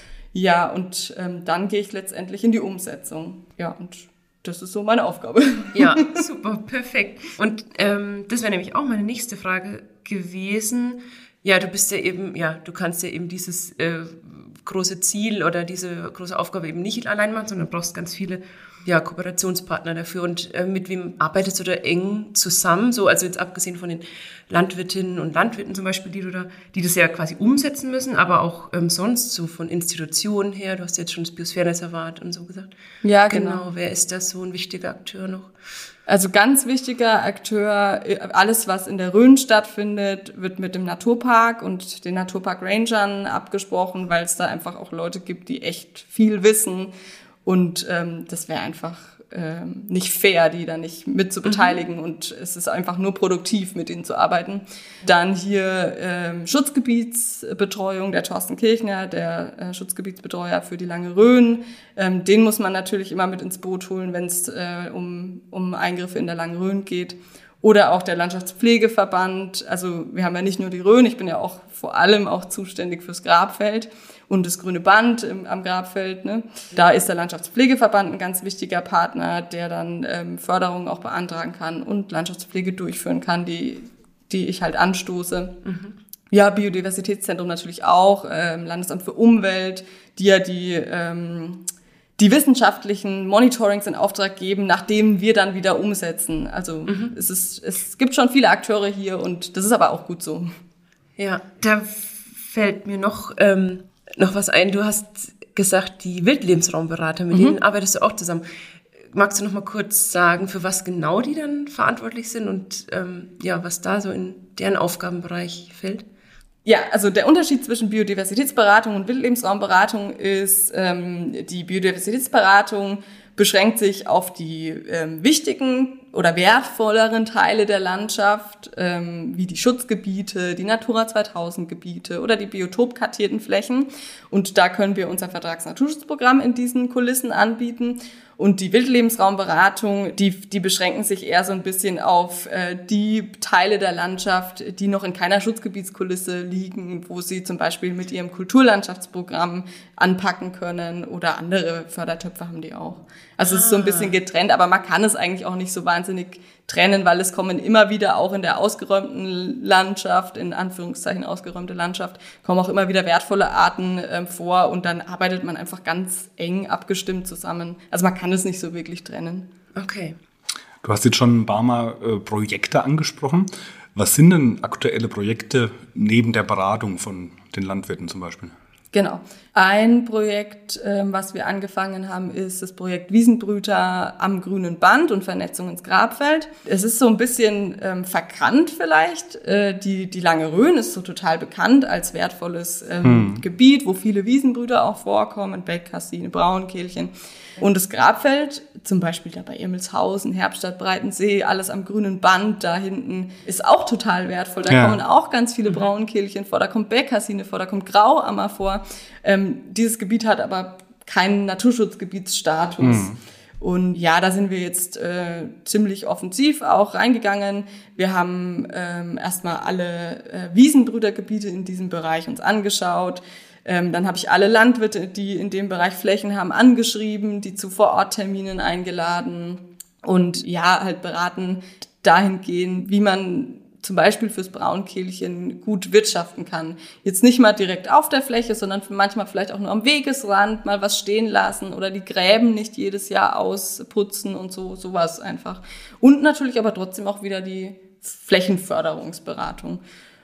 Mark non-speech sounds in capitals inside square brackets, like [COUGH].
Ja, und ähm, dann gehe ich letztendlich in die Umsetzung. Ja, und das ist so meine Aufgabe. [LAUGHS] Ja, super, perfekt. Und ähm, das wäre nämlich auch meine nächste Frage gewesen. Ja, du bist ja eben, ja, du kannst ja eben dieses äh, große Ziel oder diese große Aufgabe eben nicht allein machen, sondern brauchst ganz viele ja, Kooperationspartner dafür. Und äh, mit wem arbeitest du da eng zusammen? So, also jetzt abgesehen von den Landwirtinnen und Landwirten zum Beispiel, die du da, die das ja quasi umsetzen müssen, aber auch ähm, sonst so von Institutionen her. Du hast jetzt schon das Biosphärenreservat und so gesagt. Ja, genau. genau. Wer ist das so ein wichtiger Akteur noch? Also ganz wichtiger Akteur, äh, alles was in der Rhön stattfindet, wird mit dem Naturpark und den Naturpark Rangern abgesprochen, weil es da einfach auch Leute gibt, die echt viel wissen und ähm, das wäre einfach ähm, nicht fair, die da nicht mit zu beteiligen. Mhm. Und es ist einfach nur produktiv, mit ihnen zu arbeiten. Dann hier ähm, Schutzgebietsbetreuung, der Thorsten Kirchner, der äh, Schutzgebietsbetreuer für die Lange Rhön. Ähm, den muss man natürlich immer mit ins Boot holen, wenn es äh, um, um Eingriffe in der Lange Rhön geht. Oder auch der Landschaftspflegeverband. Also wir haben ja nicht nur die Rhön, ich bin ja auch vor allem auch zuständig fürs Grabfeld und das grüne Band im, am Grabfeld. Ne? Da ist der Landschaftspflegeverband ein ganz wichtiger Partner, der dann ähm, Förderungen auch beantragen kann und Landschaftspflege durchführen kann, die, die ich halt anstoße. Mhm. Ja, Biodiversitätszentrum natürlich auch, ähm, Landesamt für Umwelt, die ja die ähm, die wissenschaftlichen Monitorings in Auftrag geben, nachdem wir dann wieder umsetzen. Also mhm. es, ist, es gibt schon viele Akteure hier und das ist aber auch gut so. Ja, da fällt mir noch noch was ein. Du hast gesagt, die Wildlebensraumberater, mit mhm. denen arbeitest du auch zusammen. magst du noch mal kurz sagen, für was genau die dann verantwortlich sind und ähm, ja, was da so in deren Aufgabenbereich fällt? Ja, also der Unterschied zwischen Biodiversitätsberatung und Wildlebensraumberatung ist, ähm, die Biodiversitätsberatung beschränkt sich auf die ähm, wichtigen oder wertvolleren Teile der Landschaft, ähm, wie die Schutzgebiete, die Natura 2000 Gebiete oder die biotopkartierten Flächen. Und da können wir unser Vertragsnaturschutzprogramm in diesen Kulissen anbieten. Und die Wildlebensraumberatung, die, die beschränken sich eher so ein bisschen auf äh, die Teile der Landschaft, die noch in keiner Schutzgebietskulisse liegen, wo sie zum Beispiel mit ihrem Kulturlandschaftsprogramm anpacken können oder andere Fördertöpfe haben die auch. Also es ist so ein bisschen getrennt, aber man kann es eigentlich auch nicht so wahnsinnig trennen, weil es kommen immer wieder auch in der ausgeräumten Landschaft, in Anführungszeichen ausgeräumte Landschaft, kommen auch immer wieder wertvolle Arten ähm, vor und dann arbeitet man einfach ganz eng abgestimmt zusammen. Also man kann es nicht so wirklich trennen. Okay. Du hast jetzt schon ein paar Mal äh, Projekte angesprochen. Was sind denn aktuelle Projekte neben der Beratung von den Landwirten zum Beispiel? Genau. Ein Projekt, ähm, was wir angefangen haben, ist das Projekt Wiesenbrüter am grünen Band und Vernetzung ins Grabfeld. Es ist so ein bisschen ähm, verkannt vielleicht. Äh, die, die Lange Rhön ist so total bekannt als wertvolles ähm, hm. Gebiet, wo viele Wiesenbrüter auch vorkommen, Beckkassine, Braunkehlchen. Und das Grabfeld, zum Beispiel da bei Irmelshausen, Herbstadt, Breitensee, alles am grünen Band da hinten, ist auch total wertvoll. Da ja. kommen auch ganz viele Braunkehlchen vor, da kommt Beckkassine vor, da kommt Grauammer vor. Ähm, dieses Gebiet hat aber keinen Naturschutzgebietsstatus. Mhm. Und ja, da sind wir jetzt äh, ziemlich offensiv auch reingegangen. Wir haben ähm, erstmal alle äh, Wiesenbrüdergebiete in diesem Bereich uns angeschaut. Ähm, dann habe ich alle Landwirte, die in dem Bereich Flächen haben, angeschrieben, die zu Vorortterminen eingeladen und ja, halt beraten dahingehend, wie man zum Beispiel fürs Braunkehlchen gut wirtschaften kann. Jetzt nicht mal direkt auf der Fläche, sondern manchmal vielleicht auch nur am Wegesrand mal was stehen lassen oder die Gräben nicht jedes Jahr ausputzen und so, sowas einfach. Und natürlich aber trotzdem auch wieder die Flächenförderungsberatung.